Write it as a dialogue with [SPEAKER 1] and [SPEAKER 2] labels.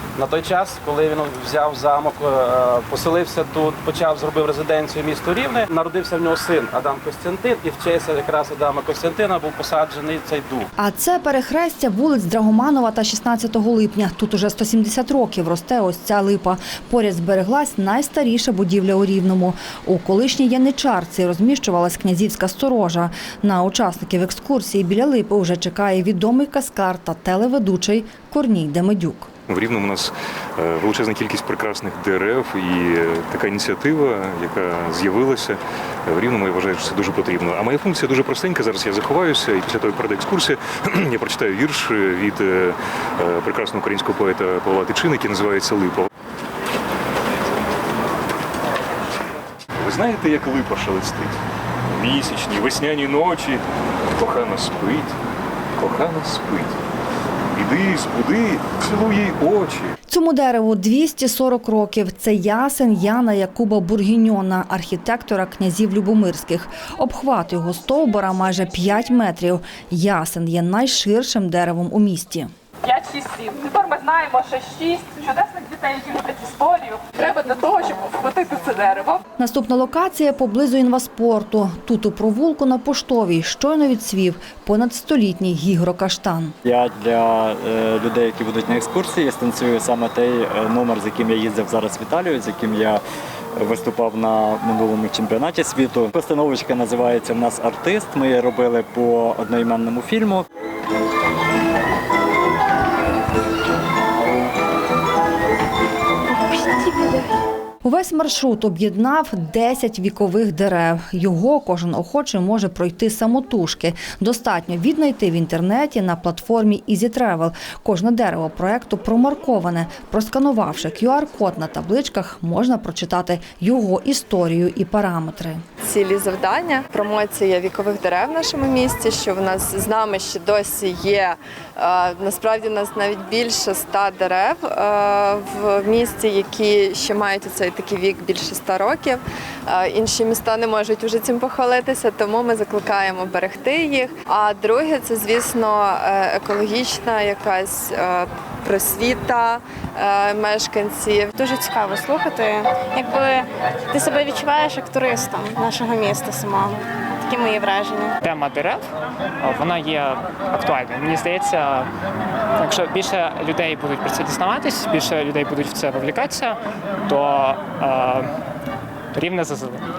[SPEAKER 1] На той час, коли він взяв замок, е, поселився тут, почав зробив резиденцію місто Рівне, народився в нього син Адам Костянтин, і в честь якраз Адама Костянтина був посаджений цей дуб.
[SPEAKER 2] А це перехрестя вулиць Драгоманова та 16 липня. Тут уже 170 років росте ось ця липа. Поряд збереглась найстаріша будівля у Рівному. У колишній яничарці розміщувалась князівська сторожа. На учасників екскурсії біля липи вже чекає відомий каскар та телеведучий Корній Демидюк.
[SPEAKER 3] В Рівному у нас е, величезна кількість прекрасних дерев і е, така ініціатива, яка з'явилася в Рівному, я вважаю, що це дуже потрібно. А моя функція дуже простенька. Зараз я заховаюся, і після того, як пройде екскурсія, я прочитаю вірш від е, е, прекрасного українського поета Павла Тичини, який називається Липа. Ви знаєте, як липа шелестить? Місячні, весняні ночі. Кохана спить, кохана спить. Іди, збуди, цілуй їй очі.
[SPEAKER 2] Цьому дереву 240 років. Це ясен Яна Якуба Бургіньона, архітектора князів Любомирських. Обхват його стовбора майже 5 метрів. Ясен є найширшим деревом у місті.
[SPEAKER 4] 5 6 7 Тепер ми знаємо, що 6 чудесних дітей, які люблять історію. Треба для того, щоб вхватити це дерево.
[SPEAKER 2] Наступна локація поблизу інваспорту. Тут у провулку на поштовій щойно відсвів понад столітній гігрокаштан.
[SPEAKER 5] Я для е, людей, які будуть на екскурсії, станцюю саме той е, номер, з яким я їздив зараз в Італію, з яким я виступав на минулому чемпіонаті світу. Постановочка називається в нас Артист. Ми її робили по одноіменному фільму.
[SPEAKER 2] Увесь маршрут об'єднав 10 вікових дерев. Його кожен охочий може пройти самотужки. Достатньо віднайти в інтернеті на платформі Easy Travel. Кожне дерево проекту промарковане. Просканувавши QR-код на табличках, можна прочитати його історію і параметри.
[SPEAKER 6] цілі завдання. Промоція вікових дерев в нашому місті, що в нас з нами ще досі є. Е, Насправді у нас навіть більше ста дерев е, в місті, які ще мають цей такий вік більше ста років. Е, Інші міста не можуть вже цим похвалитися, тому ми закликаємо берегти їх. А друге, це звісно е, екологічна якась е, просвіта мешканців.
[SPEAKER 7] Дуже цікаво слухати. Якби ти себе відчуваєш як туристом нашого міста самого. Такі мої враження.
[SPEAKER 8] тема дерев вона є актуальною. Мені здається, якщо більше людей будуть про це дізнаватись, більше людей будуть в це вовлікатися, то е, рівне зазили.